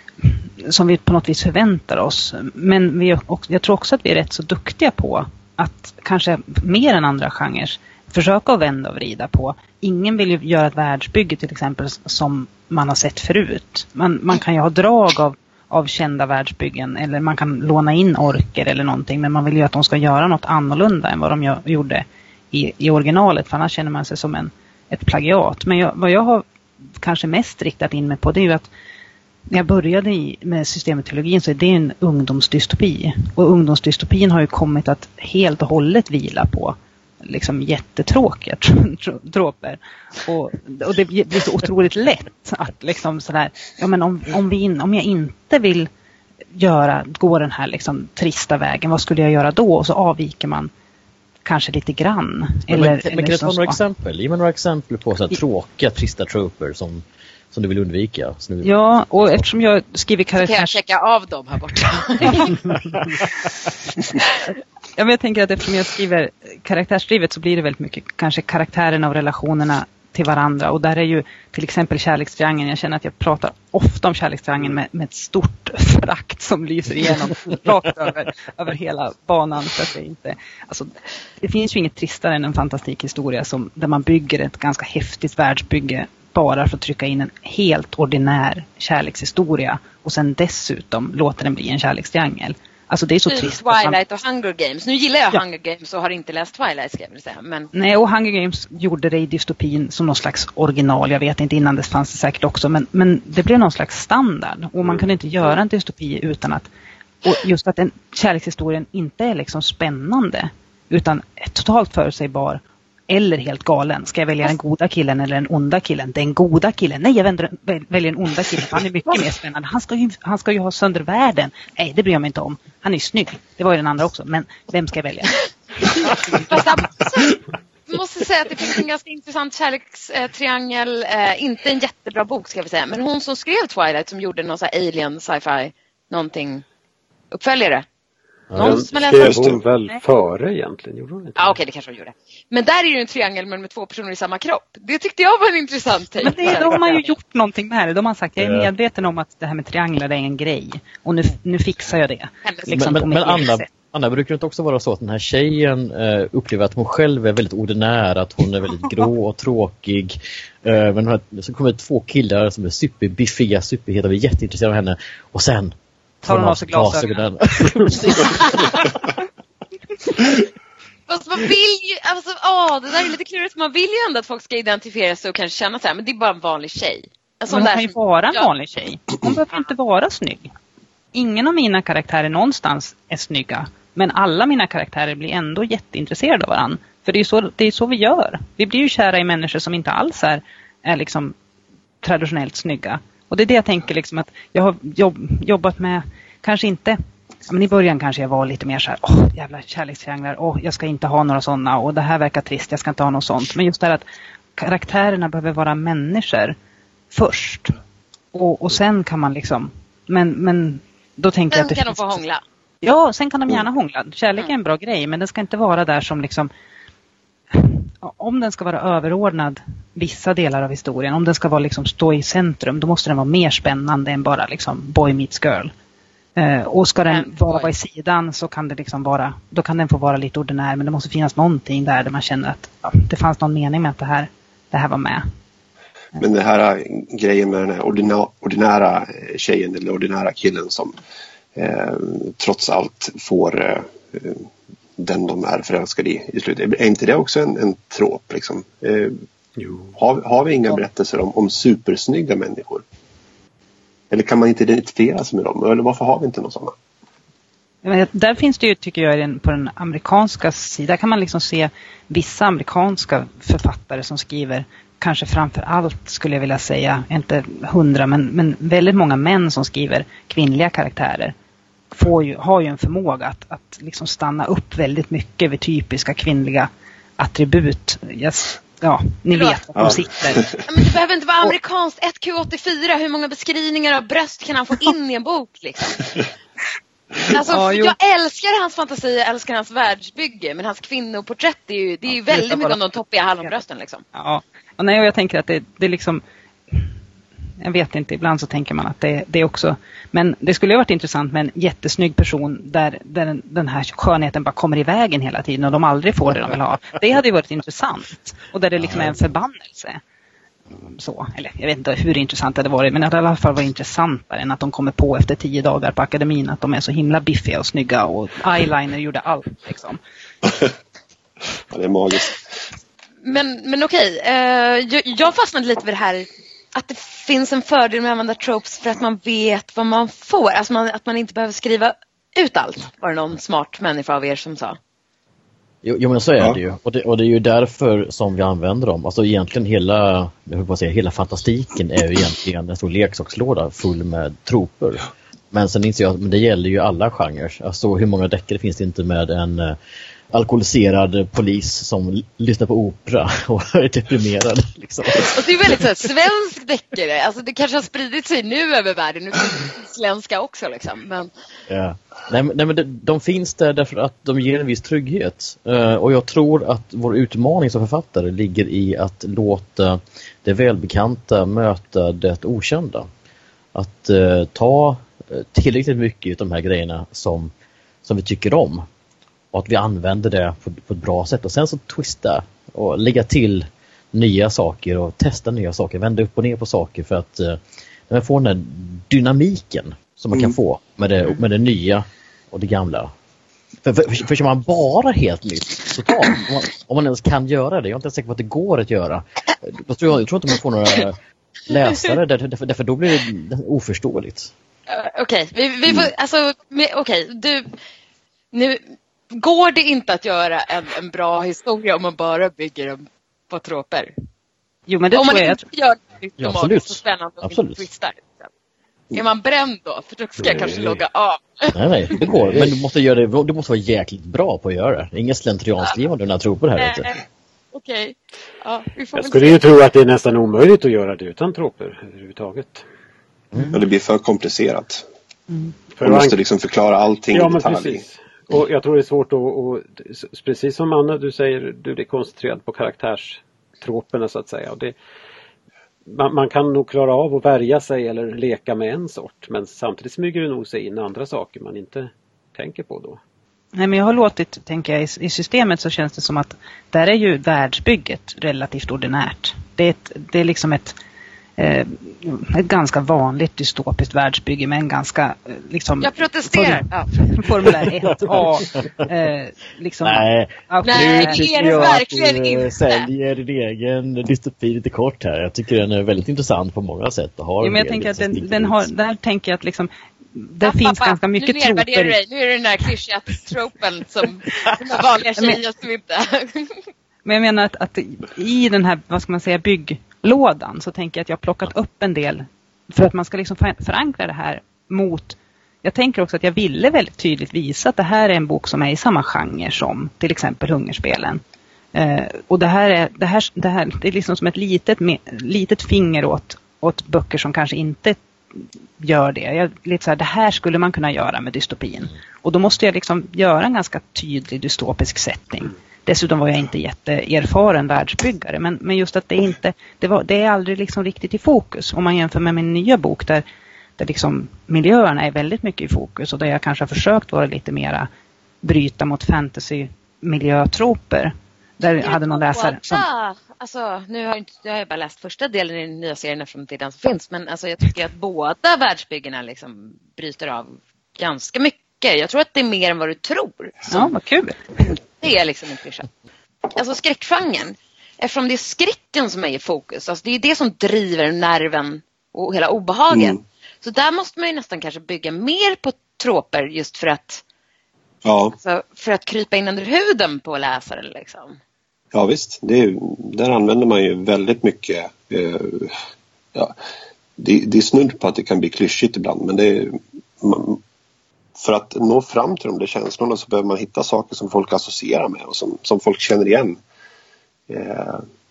som vi på något vis förväntar oss. Men vi, också- jag tror också att vi är rätt så duktiga på att kanske mer än andra genrer försöka att vända och vrida på. Ingen vill ju göra ett världsbygge till exempel som man har sett förut. Man, man kan ju ha drag av, av kända världsbyggen eller man kan låna in orker eller någonting men man vill ju att de ska göra något annorlunda än vad de gör, gjorde i, i originalet för annars känner man sig som en, ett plagiat. Men jag, vad jag har kanske mest riktat in mig på det är ju att när jag började med systemetologin så är det en ungdomsdystopi. Och ungdomsdystopin har ju kommit att helt och hållet vila på liksom jättetråkiga troper. Och, och det blir så otroligt lätt att liksom sådär, ja men om, om, vi in, om jag inte vill göra, gå den här liksom trista vägen, vad skulle jag göra då? Och så avviker man kanske lite grann. Men, Eller, men, men kan eller du ta några exempel? Ge mig några exempel på så här tråkiga, trista troper som, som du vill undvika. du- Ja, och eftersom jag skriver Så kan jag checka av dem här borta. Ja, men jag tänker att eftersom jag skriver karaktärsdrivet så blir det väldigt mycket kanske karaktärerna och relationerna till varandra. Och där är ju till exempel kärlekstriangeln, jag känner att jag pratar ofta om kärlekstriangeln med, med ett stort förakt som lyser igenom rakt över, över hela banan. Så att det, inte, alltså, det finns ju inget tristare än en fantastikhistoria som, där man bygger ett ganska häftigt världsbygge bara för att trycka in en helt ordinär kärlekshistoria och sen dessutom låter den bli en kärlekstriangel. Alltså det är så Typ trist. Twilight och Hunger Games. Nu gillar jag Ja. Hunger Games och har inte läst Twilight ska jag väl säga. Men Nej, och Hunger Games gjorde det i dystopin som någon slags original. Jag vet inte, innan dess fanns det säkert också. Men, men det blev någon slags standard. Och man kunde inte göra en dystopi utan att... Och just att den kärlekshistorien inte är liksom spännande. Utan är totalt förutsägbar. Eller helt galen. Ska jag välja den goda killen eller den onda killen? Den goda killen. Nej, jag vänder, väljer den onda killen. Han är mycket mer spännande. Han ska, ju, han ska ju ha sönder världen. Nej, det bryr jag mig inte om. Han är ju snygg. Det var ju den andra också. Men vem ska jag välja? Jag måste säga att det finns en ganska intressant kärlekstriangel. Eh, inte en jättebra bok ska vi säga. Men hon som skrev Twilight som gjorde någon sån här alien sci-fi någonting uppföljare. Någon Den som har skrev läst hon väl före egentligen? Gjorde hon inte? Ja okej, det kanske hon gjorde. Men där är ju en triangel men med två personer i samma kropp. Det tyckte jag var en intressant take. Men det, då har man ju gjort någonting med det. Då har man sagt, jag är Ja. medveten om att det här med trianglar är en grej. Och nu, nu fixar jag det. Liksom men men, Anna, sätt. Anna, brukar det inte också vara så att den här tjejen eh, upplever att hon själv är väldigt ordinär, att hon är väldigt grå och tråkig. Eh, men har, så kommer det två killar som är superbiffiga, superheta och är jätteintresserade av henne. Och sen Tar hon av sig glasögonen. Fast man vill ju, alltså åh, det där är lite klurigt. Man vill ju ändå att folk ska identifiera sig och kanske känna så här, men det är bara en vanlig tjej. Men hon kan ju som- vara en Ja. vanlig tjej. Hon behöver inte vara snygg. Ingen av mina karaktärer någonstans är snygga. Men alla mina karaktärer blir ändå jätteintresserade av varandra. För det är, så, det är så vi gör. Vi blir ju kära i människor som inte alls är, är liksom traditionellt snygga. Och det är det jag tänker liksom att jag har jobb, jobbat med, kanske inte Ja, men I början kanske jag var lite mer så här, åh jävla kärlekstrianglar, åh jag ska inte ha några sådana och det här verkar trist, jag ska inte ha något sånt. Men just det här att karaktärerna behöver vara människor först. Och, och sen kan man liksom, men, men då tänker jag Sen att det kan de finns- få hångla. Ja, sen kan de gärna hångla. Kärlek är en bra grej, men den ska inte vara där som liksom... Om den ska vara överordnad vissa delar av historien, om den ska vara liksom stå i centrum, då måste den vara mer spännande än bara liksom boy meets girl. Eh, och ska den bara vara i sidan så kan det liksom vara, då kan den få vara lite ordinär, men det måste finnas någonting där, där man känner att ja, det fanns någon mening med att det här, det här var med. Men det här äh, grejen med den här ordina, ordinära eh, tjejen eller ordinära killen som eh, trots allt får eh, eh, den de är förälskade i i slutet. Är inte det också en, en trop? Liksom? Eh, Jo. har, har vi inga berättelser om, om supersnygga människor? Eller kan man inte identifiera sig med dem? Eller varför har vi inte några sådana? Men Där finns det ju, tycker jag, på den amerikanska sidan kan man liksom se vissa amerikanska författare som skriver, kanske framför allt skulle jag vilja säga, inte hundra, men, men väldigt många män som skriver kvinnliga karaktärer får ju, har ju en förmåga att, att liksom stanna upp väldigt mycket vid typiska kvinnliga attribut. Yes. Ja, ni Förlåt. vet var de Ja. sitter. Ja, Men det behöver inte vara amerikanskt. 1Q84, hur många beskrivningar av bröst kan han få in i en bok? Liksom? Alltså, Ja, jag älskar hans fantasi, jag älskar hans världsbygge, men hans kvinnoporträtt är ju, det är ju väldigt mycket bara. om de toppiga hallonbrösten. Liksom. Ja, och nej, och jag tänker att det, det är liksom... Jag vet inte, ibland så tänker man att det, det är också... Men det skulle ha varit intressant med en jättesnygg person där, där den, den här skönheten bara kommer i vägen hela tiden och de aldrig får det de vill ha. Det hade ju varit intressant. Och där det liksom är en förbannelse. Så, eller jag vet inte hur intressant det hade varit, men det hade i alla fall varit intressantare än att de kommer på efter tio dagar på akademin att de är så himla biffiga och snygga och eyeliner gjorde allt. Liksom. Ja, det är magiskt. Men, men okej, eh, jag, jag fastnade lite vid det här att det finns en fördel med att använda tropes för att man vet vad man får. Alltså man, att man inte behöver skriva ut allt, var det någon smart människa av er som sa. Jo, jo men så är Ja. det ju. Och det, och det är ju därför som vi använder dem. Alltså egentligen hela, jag på säga, hela fantastiken är ju egentligen en stor leksakslåda full med troper. Men sen inser jag att men det gäller ju alla genrer. Alltså hur många deckare finns det inte med en, eh, alkoholiserad polis som lyssnar på opera och är deprimerad. Liksom. Och det är väldigt så här, svensk deckare. Alltså det kanske har spridit sig nu över världen. Nu isländska också liksom. Men... Ja. Nej, men, nej, men de, de finns där därför att de ger en viss trygghet. Uh, och jag tror att vår utmaning som författare ligger i att låta det välbekanta möta det okända. Att uh, ta tillräckligt mycket av de här grejerna som, som vi tycker om och att vi använder det på, på ett bra sätt och sen så twista och lägga till nya saker och testa nya saker, vända upp och ner på saker för att eh, man får den här dynamiken som man mm. kan få med det, med det nya och det gamla. För, för, för, för man bara helt nytt totalt, om man, om man ens kan göra det, jag är inte säker på att det går att göra, då tror jag, jag tror inte man får några läsare därför, därför då blir det oförståeligt. Uh, Okej, okay. vi, vi får, alltså, okej, okay. du, nu, går det inte att göra en, en bra historia om man bara bygger den på troper? Jo, men det om tror man jag. inte gör det ja, magiskt och spännande och absolut. inte twistar. Är man bränd då? För då ska jag kanske logga av. Nej, nej, det går. Men du måste, göra det, du måste vara jäkligt bra på att göra det. Inget slentrianskrivande när trupper här. Inte. Okej. Ja, vi får Jag skulle se. ju tro att det är nästan omöjligt att göra det utan troper överhuvudtaget. Ja, det blir för komplicerat. För Man måste liksom förklara allting Ja, i detalj. precis. Och jag tror det är svårt att, och, precis som Anna du säger, du är koncentrerad på karaktärstroperna så att säga. Och det, man, man kan nog klara av att värja sig eller leka med en sort men samtidigt smyger det nog sig in andra saker man inte tänker på då. Nej, men jag har låtit, tänker jag, i, i systemet så känns det som att där är ju världsbygget relativt ordinärt. Det är, ett, det är liksom ett, eh, ett ganska vanligt dystopiskt världsbygge med en ganska eh, liksom... Jag protesterar. Ja. Formulär 1A. Eh, liksom, Nej, Nej, nu tycker är det jag verkligen att du eh, inte. säljer din egen dystopi lite kort här. Jag tycker den är väldigt intressant på många sätt. Och har Jo, en men jag tänker att den, den har, där tänker jag att liksom, där Pappa, finns pappa, ganska mycket Nu troper. du dig. Nu är det den där klyschiga tropen som vanliga tjejer som inte... Men jag menar att, att i den här, vad ska man säga, bygglådan så tänker jag att jag har plockat upp en del för att man ska liksom för- förankra det här mot jag tänker också att jag ville väldigt tydligt visa att det här är en bok som är i samma genre som till exempel Hungerspelen. Eh, och det här, är, det, här, det här det är liksom som ett litet, litet finger åt, åt böcker som kanske inte gör det. Jag, lite så här, det här skulle man kunna göra med dystopin. Och då måste jag liksom göra en ganska tydlig dystopisk setting. Dessutom var jag inte jätteerfaren världsbyggare. Men, men just att det inte, det, var, det är aldrig liksom riktigt i fokus. Om man jämför med min nya bok där, där liksom miljöerna är väldigt mycket i fokus och där jag kanske har försökt vara lite mera bryta mot fantasy-miljötroper. Där jag hade någon läsare som... Alltså, nu har jag, inte, jag har bara läst första delen i den nya serien eftersom det är den som finns. Men alltså, jag tycker att båda världsbyggena liksom bryter av ganska mycket. Jag tror att det är mer än vad du tror. Ja, vad kul! Det är liksom en klyscha. Alltså skräckgenren. Eftersom det är skräcken som är i fokus. Alltså det är det som driver nerven och hela obehaget. Mm. Så där måste man ju nästan kanske bygga mer på troper just för att, Ja, alltså, för att krypa in under huden på läsaren. Liksom. ja visst. Är, där använder man ju väldigt mycket. Eh, ja, det, det är snudd på att det kan bli klyschigt ibland men det är, man, för att nå fram till de där känslorna så behöver man hitta saker som folk associerar med och som, som folk känner igen. Eh,